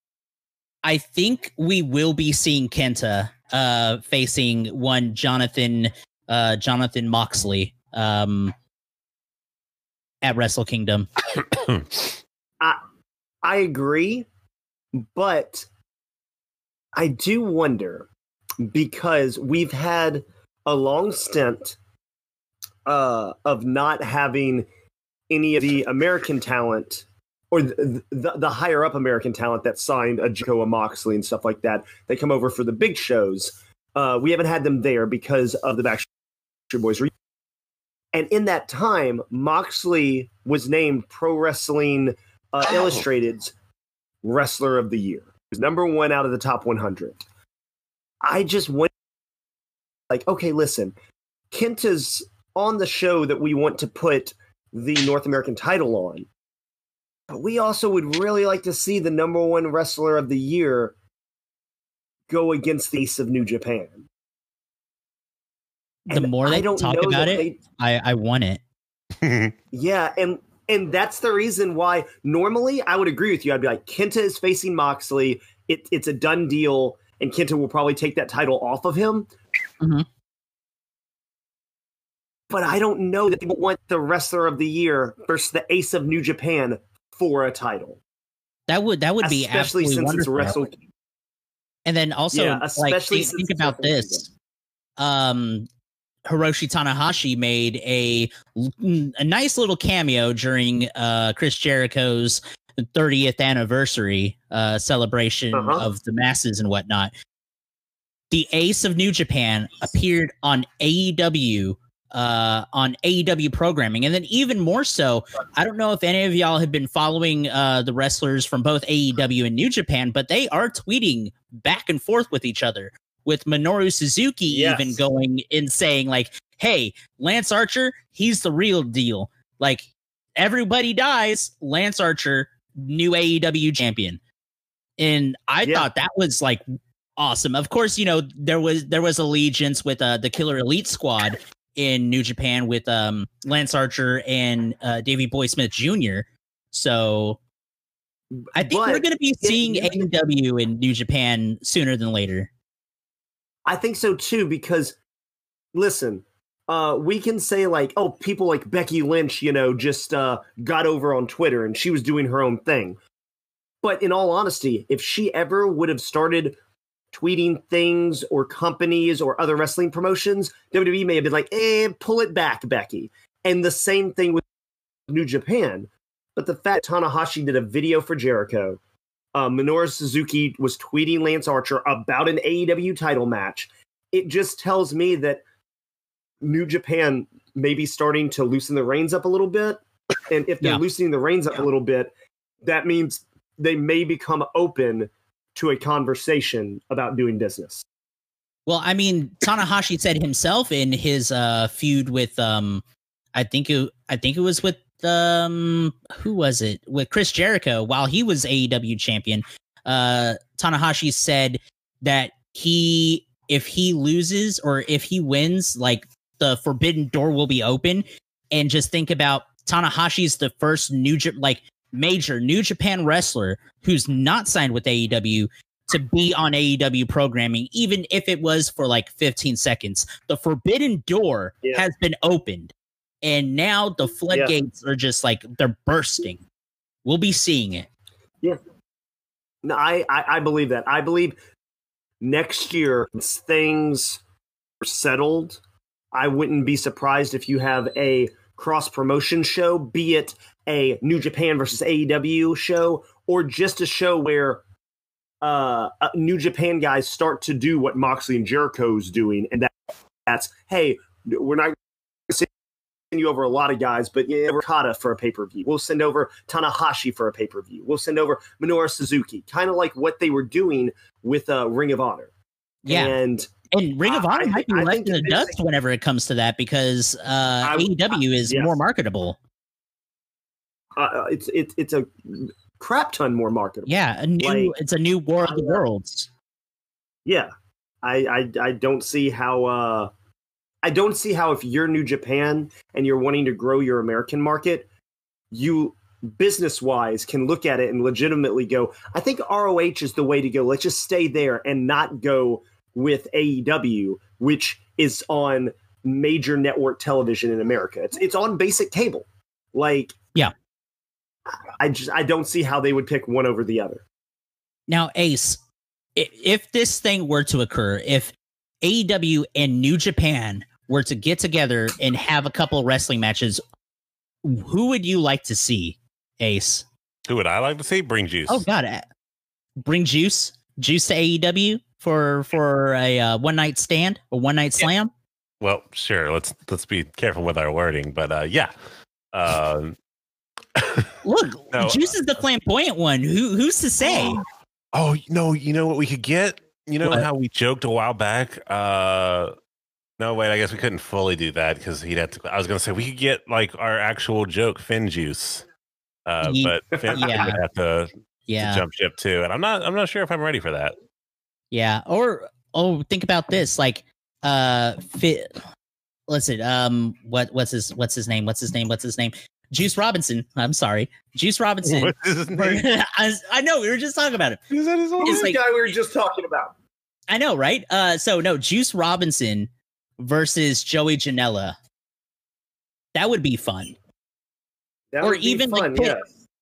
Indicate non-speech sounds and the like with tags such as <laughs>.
I think we will be seeing Kenta uh facing one Jonathan uh Jonathan Moxley um at Wrestle Kingdom. <coughs> I I agree, but I do wonder because we've had a long stint uh, of not having any of the American talent or the, the, the higher up American talent that signed a Joe Moxley and stuff like that. They come over for the big shows. Uh, we haven't had them there because of the Backstreet Boys. And in that time, Moxley was named Pro Wrestling uh, Oh. Illustrated's Wrestler of the Year. He was number one out of the top 100. I just went like, okay, listen, Kenta's on the show that we want to put the North American title on. But we also would really like to see the number one wrestler of the year go against the ace of New Japan. The And more I they don't talk about it, they- I I want it. <laughs> Yeah, and and that's the reason why normally I would agree with you. I'd be like, Kenta is facing Moxley. It, it's a done deal, and Kenta will probably take that title off of him. Mhm. But I don't know that people want the wrestler of the year versus the ace of New Japan for a title, That would that would be especially absolutely since it's wonderful. wrestle. And then also, Yeah, especially think, think about this. Um, Hiroshi Tanahashi made a a nice little cameo during uh Chris Jericho's 30th anniversary uh celebration Uh-huh. of the masses and whatnot. The Ace of New Japan appeared on AEW uh on AEW programming and then even more so I don't know if any of y'all have been following uh the wrestlers from both AEW and New Japan but they are tweeting back and forth with each other with Minoru Suzuki Yes. even going and saying like hey Lance Archer he's the real deal like everybody dies Lance Archer new AEW champion and I Yeah. thought that was like awesome of course you know there was there was allegiance with uh the Killer Elite squad in New Japan with um Lance Archer and uh Davey Boy Smith Jr. So I think we're going to be seeing AEW in New Japan sooner than later. I think so too, because listen, uh, we can say like, oh, people like Becky Lynch, you know, just uh, got over on Twitter and she was doing her own thing. But in all honesty, if she ever would have started tweeting things or companies or other wrestling promotions, WWE may have been like, eh, pull it back, Becky. And the same thing with New Japan. But the fact Tanahashi did a video for Jericho, uh, Minoru Suzuki was tweeting Lance Archer about an AEW title match. It just tells me that New Japan may be starting to loosen the reins up a little bit. And if they're Yeah. loosening the reins up a little bit, that means they may become open to a conversation about doing business. Well, I mean, Tanahashi said himself in his uh feud with um I think it I think it was with um who was it? With Chris Jericho while he was AEW champion. Uh Tanahashi said that he if he loses or if he wins, like the forbidden door will be open and just think about Tanahashi's the first new like major New Japan wrestler who's not signed with AEW to be on AEW programming, even if it was for like 15 seconds. The forbidden door Yeah. has been opened, and now the floodgates are just like they're bursting. We'll be seeing it. Yeah. No, I, I, I believe that. I believe next year things are settled. I wouldn't be surprised if you have a cross promotion show, be it a New Japan versus AEW show, or just a show where uh, uh, New Japan guys start to do what Moxley and Jericho's doing, and that, that's hey, we're not send you over a lot of guys, but yeah, we're Okada for a pay per view. We'll send over Tanahashi for a pay per view. We'll send over Minoru Suzuki, kind of like what they were doing with uh, Ring of Honor. Yeah. and And Ring of Honor I might be I left in the dust whenever it comes to that because uh, I AEW is yes. more marketable. Uh, it's it's it's a crap ton more marketable. Yeah, a new Like, it's a new War of the Worlds. Yeah, I I, I don't see how. Uh, I don't see how if you're New Japan and you're wanting to grow your American market, you business wise can look at it and legitimately go, I think ROH is the way to go. Let's just stay there and not go with AEW, which is on major network television in America. It's it's on basic cable. Like Yeah. I just I don't see how they would pick one over the other. Now, Ace, if this thing were to occur, if AEW and New Japan were to get together and have a couple wrestling matches, who would you like to see, Ace? Who would I like to see? Bring juice. Oh God, uh, bring Juice, Juice to AEW for for a uh, one night stand, a one night Yeah. slam. Well, sure. Let's let's be careful with our wording, but uh, yeah. Um, Look, <laughs> No, Juice is the flamboyant one. Who who's to say? <gasps> oh no, you know what we could get? You know What? how we joked a while back? Uh, no, wait. I guess we couldn't fully do that because he'd have to. I was gonna say we could get like our actual joke, Finn Juice, uh, Ye- but Finn yeah. would have to, to jump ship too, and I'm not. I'm not sure if I'm ready for that. Yeah. Or oh, think about this. Like, uh, fit. Listen, um, what what's his what's his name? What's his name? What's his name? Juice Robinson. I'm sorry, Juice Robinson. What is his <laughs> name? I, I know we were just talking about it. Is that his own? It's This like- guy we were just talking about. I know, right? Uh, so no, Juice Robinson versus Joey Janela. That would be fun. That Or would be even, like, pit- yes.